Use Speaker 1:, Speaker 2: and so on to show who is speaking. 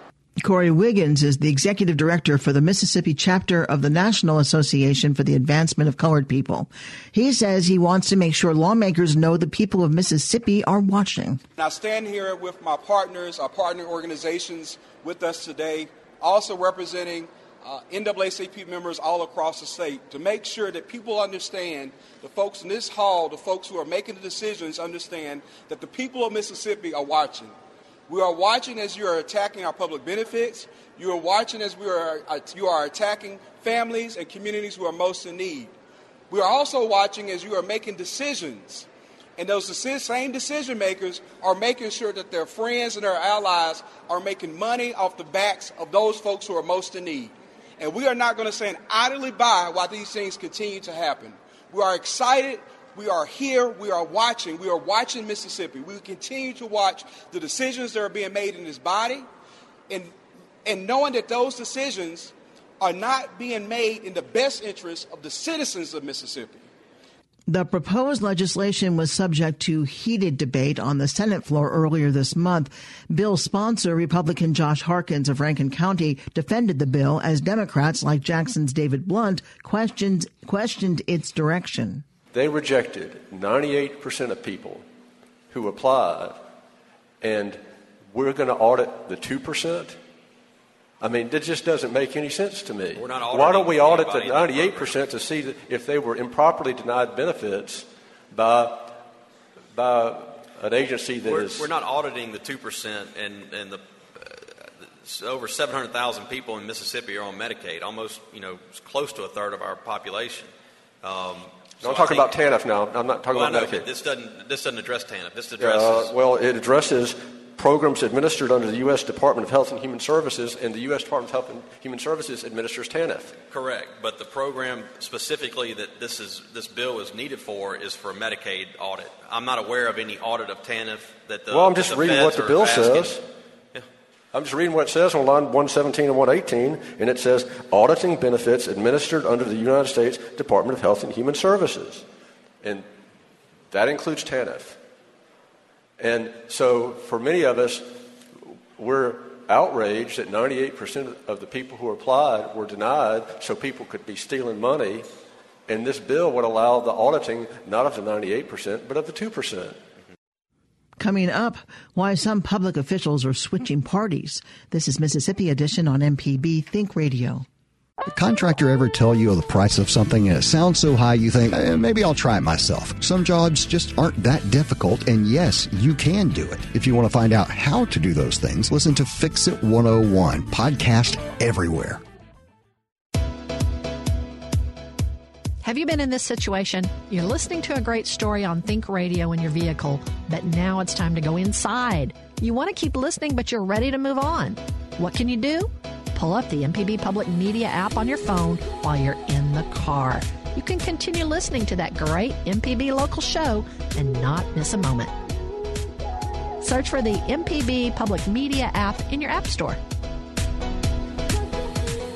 Speaker 1: Corey Wiggins is the executive director for the Mississippi chapter of the National Association for the Advancement of Colored People. He says he wants to make sure lawmakers know the people of Mississippi are watching.
Speaker 2: I stand here with my partners, our partner organizations with us today, also representing uh, NAACP members all across the state to make sure that people understand, the folks in this hall, the folks who are making the decisions understand that the people of Mississippi are watching. We are watching as you are attacking our public benefits. You are watching as we are, uh, you are attacking families and communities who are most in need. We are also watching as you are making decisions. And those same decision makers are making sure that their friends and their allies are making money off the backs of those folks who are most in need. And we are not going to stand idly by while these things continue to happen. We are excited We are here. We are watching. We are watching Mississippi. We continue to watch the decisions that are being made in this body and, and knowing that those decisions are not being made in the best interest of the citizens of Mississippi.
Speaker 1: The proposed legislation was subject to heated debate on the Senate floor earlier this month. Bill sponsor, Republican Josh Harkins of Rankin County, defended the bill as Democrats like Jackson's David Blount questioned, questioned its direction.
Speaker 3: They rejected 98% of people who applied, and we're going to audit the 2%? I mean, that just doesn't make any sense to me. Why don't we audit the 98% to see if they were improperly denied benefits by, by an agency that
Speaker 4: we're,
Speaker 3: is.
Speaker 4: We're not auditing the 2% and, and the uh, over 700,000 people in Mississippi are on Medicaid, almost, you know, close to a third of our population.
Speaker 3: Um, no, I'm talking about TANF now. I'm not talking
Speaker 4: well,
Speaker 3: about Medicaid.
Speaker 4: This doesn't, this doesn't address TANF. This addresses.
Speaker 3: Uh, well, it addresses programs administered under the U.S. Department of Health and Human Services, and the U.S. Department of Health and Human Services administers TANF.
Speaker 4: Correct, but the program specifically that this is this bill is needed for is for a Medicaid audit. I'm not aware of any audit of TANF that the.
Speaker 3: Well, I'm just reading what the bill
Speaker 4: asking.
Speaker 3: says. I'm just reading what it says on line 117 and 118, and it says auditing benefits administered under the United States Department of Health and Human Services. And that includes TANF. And so for many of us, we're outraged that 98% of the people who applied were denied so people could be stealing money. And this bill would allow the auditing not of the 98%, but of the 2%.
Speaker 1: Coming up, why some public officials are switching parties. This is Mississippi Edition on MPB Think Radio.
Speaker 5: Did contractor ever tell you the price of something and it sounds so high you think, eh, maybe I'll try it myself? Some jobs just aren't that difficult, and yes, you can do it. If you want to find out how to do those things, listen to Fix It 101, podcast everywhere.
Speaker 6: Have you been in this situation? You're listening to a great story on Think Radio in your vehicle, but now it's time to go inside. You want to keep listening, but you're ready to move on. What can you do? pull up the MPB Public Media app on your phone while you're in the car. You can continue listening to that great MPB local show and not miss a moment. Search for the MPB Public Media app in your App Store.